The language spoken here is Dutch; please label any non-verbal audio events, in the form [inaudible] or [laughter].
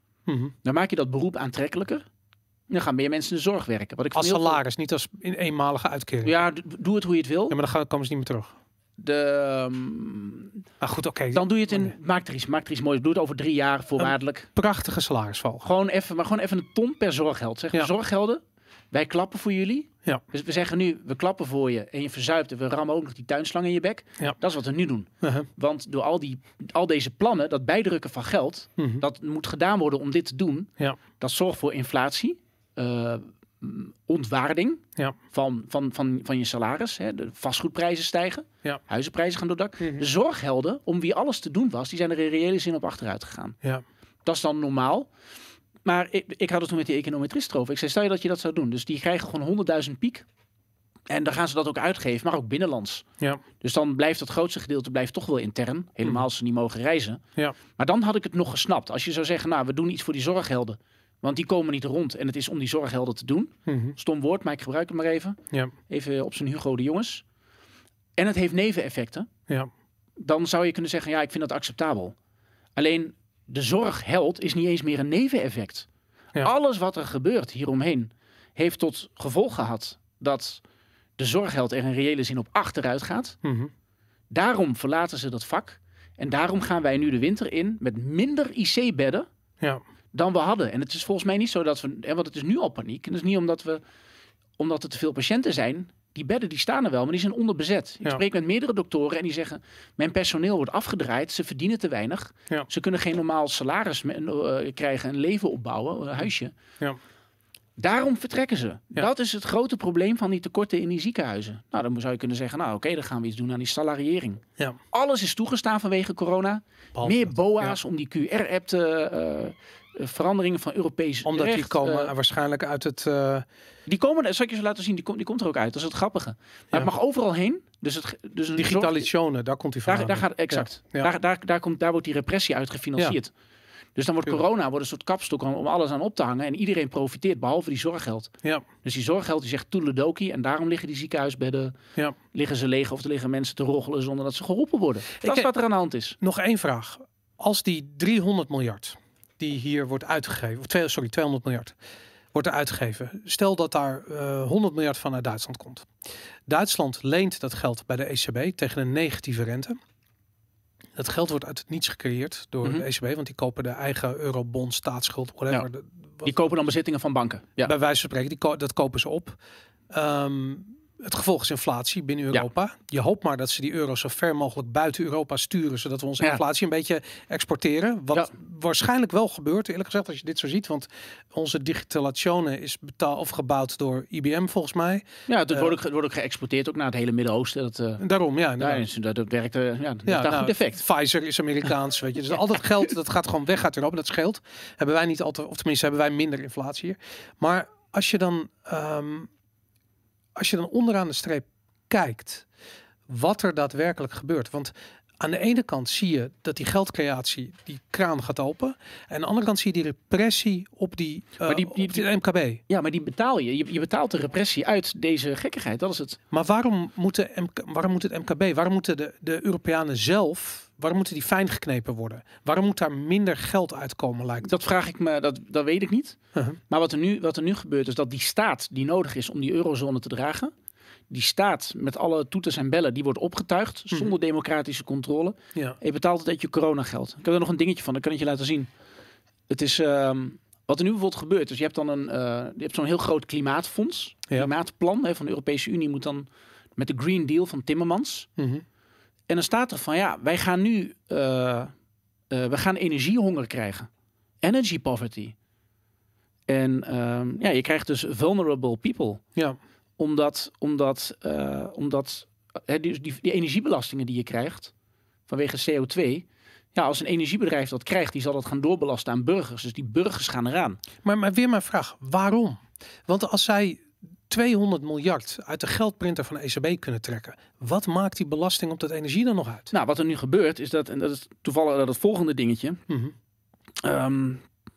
Mhm. Dan maak je dat beroep aantrekkelijker. Dan gaan meer mensen in de zorg werken. Wat ik Als veel- salaris, niet als in eenmalige uitkering. Ja, doe het hoe je het wil. Ja, maar dan gaan, komen ze niet meer terug. De, Maar goed, oké. dan doe je het in. Maak er iets, maak er iets moois. Doe het over drie jaar voorwaardelijk. Prachtige salarisval. Gewoon even, maar gewoon even een ton per zorggeld. Zeg, Ja. zorggelden. Wij klappen voor jullie. Ja. Dus we zeggen nu, we klappen voor je en je verzuipt en we rammen ook nog die tuinslang in je bek. Ja. Dat is wat we nu doen. Uh-huh. Want door al, die, al deze plannen, dat bijdrukken van geld, Mhm. dat moet gedaan worden om dit te doen. Ja. Dat zorgt voor inflatie, mm, ontwaarding Ja. van, van, van, van je salaris. Hè. De vastgoedprijzen stijgen, Ja. huizenprijzen gaan door dak. Mhm. De zorggelden, om wie alles te doen was, die zijn er in reële zin op achteruit gegaan. Ja. Dat is dan normaal. Maar ik, ik had het toen met die econometrist erover. Ik zei, stel je dat je dat zou doen. Dus die krijgen gewoon 100.000 piek. En dan gaan ze dat ook uitgeven, maar ook binnenlands. Ja. Dus dan blijft het grootste gedeelte blijft toch wel intern. Helemaal als ze niet mogen reizen. Ja. Maar dan had ik het nog gesnapt. Als je zou zeggen, nou, we doen iets voor die zorggelden. Want die komen niet rond. En het is om die zorggelden te doen. Mhm. Stom woord, maar ik gebruik het maar even. Ja. Even op zijn Hugo de Jongens. En het heeft neveneffecten. Ja. Dan zou je kunnen zeggen, ja, ik vind dat acceptabel. Alleen, de zorgheld is niet eens meer een neveneffect. Ja. Alles wat er gebeurt hieromheen heeft tot gevolg gehad dat de zorgheld er in reële zin op achteruit gaat. Mhm. Daarom verlaten ze dat vak. En daarom gaan wij nu de winter in met minder IC-bedden Ja. dan we hadden. En het is volgens mij niet zo dat we, hè, want het is nu al paniek. En dat is niet omdat we, omdat er te veel patiënten zijn. Die bedden die staan er wel, maar die zijn onderbezet. Ik Ja. spreek met meerdere doktoren en die zeggen: mijn personeel wordt afgedraaid, ze verdienen te weinig, Ja. ze kunnen geen normaal salaris eh, krijgen, een leven opbouwen, een huisje. Ja. Daarom vertrekken ze. Dat is het grote probleem van die tekorten in die ziekenhuizen. Nou, dan zou je kunnen zeggen: nou, oké, dan gaan we iets doen aan die salariëring. Ja. Alles is toegestaan vanwege corona. Behalve Meer. BOA's om die QR-app te eh, veranderingen van Europees Omdat die recht, komen eh, waarschijnlijk uit het... eh, die komen, zal ik je zo laten zien, die, komt die komt er ook uit. Dat is het grappige. Maar Ja. het mag overal heen. Dus het, dus digitalisation, daar komt hij vandaan. daar, daar gaat, exact. Ja. Daar, daar, daar, komt, daar wordt die repressie uit gefinancierd. Dus dan wordt corona wordt een soort kapstok om, alles aan op te hangen. En iedereen profiteert, behalve die zorggeld. Ja, Dus die zorggeld die zegt toedeledokie. En daarom liggen die ziekenhuisbedden, ja. liggen ze leeg. Of er liggen mensen te roggelen zonder dat ze geholpen worden. Dat is wat er aan de hand is. Nog één vraag. Als die 300 miljard die hier wordt uitgegeven, of twee, sorry, 200 miljard wordt er uitgegeven. Stel dat daar eh 100 miljard van uit Duitsland komt. Duitsland leent dat geld bij de ECB tegen een negatieve rente. Dat geld wordt uit het niets gecreëerd door Mhm. de ECB, want die kopen de eigen eurobond, staatsschuld, whatever. Ja. De- wat- Die kopen dan bezittingen van banken. Ja. Bij wijze van spreken, die ko- dat kopen ze op. Ehm, het gevolg is inflatie binnen Europa. Je hoopt maar dat ze die euro zo ver mogelijk buiten Europa sturen, zodat we onze Ja. inflatie een beetje exporteren. Wat Ja. waarschijnlijk wel gebeurt, eerlijk gezegd, als je dit zo ziet. Want onze digitalisation is betaald of gebouwd door IBM volgens mij. Ja, het Eh, wordt, ook, het wordt ook geëxporteerd ook naar het hele Midden-Oosten. Dat, eh, daarom, ja. inderdaad. dus dat, dat werkt, eh, ja, dat nou, goed effect. Pfizer is Amerikaans, weet je. Dus [laughs] al dat geld, dat gaat gewoon weg uit Europa. Dat scheelt. Hebben wij niet altijd, of tenminste hebben wij minder inflatie hier. Maar als je dan, ehm, als je dan onderaan de streep kijkt, wat er daadwerkelijk gebeurt. Want aan de ene kant zie je dat die geldcreatie, die kraan gaat open. En aan de andere kant zie je die repressie op die, eh, Maar die- die- die MKB. Ja, maar die betaal je. je. Je betaalt de repressie uit deze gekkigheid. Dat is het. Maar waarom moet, de MK, waarom moet het MKB, waarom moeten de, de Europeanen zelf, waarom moeten die fijn geknepen worden? Waarom moet daar minder geld uitkomen, lijkt Dat vraag ik me, dat, dat weet ik niet. Uh-huh. Maar wat er, nu, wat er nu gebeurt is dat die staat die nodig is om die eurozone te dragen. Die staat met alle toeters en bellen, die wordt opgetuigd zonder democratische controle. Ja. En je betaalt het uit je coronageld. Ik heb er nog een dingetje van, dat kan ik je laten zien. Het is ehm, wat er nu bijvoorbeeld gebeurt. Dus je hebt dan een, eh, je hebt zo'n heel groot klimaatfonds, Ja. klimaatplan hè, van de Europese Unie moet dan met de Green Deal van Timmermans. Mhm. En dan staat er van ja, wij gaan nu eh, eh, we gaan energiehonger krijgen. Energy poverty. En ehm, ja, je krijgt dus vulnerable people. ja. Omdat, omdat, eh, omdat hè, die, die, die energiebelastingen die je krijgt vanwege CO2. Ja, als een energiebedrijf dat krijgt, die zal dat gaan doorbelasten aan burgers. Dus die burgers gaan eraan. Maar, maar weer mijn vraag, waarom? Want als zij 200 miljard uit de geldprinter van de ECB kunnen trekken, wat maakt die belasting op dat energie dan nog uit? Nou, wat er nu gebeurt is dat, en dat is toevallig dat het volgende dingetje. Mhm. Ehm,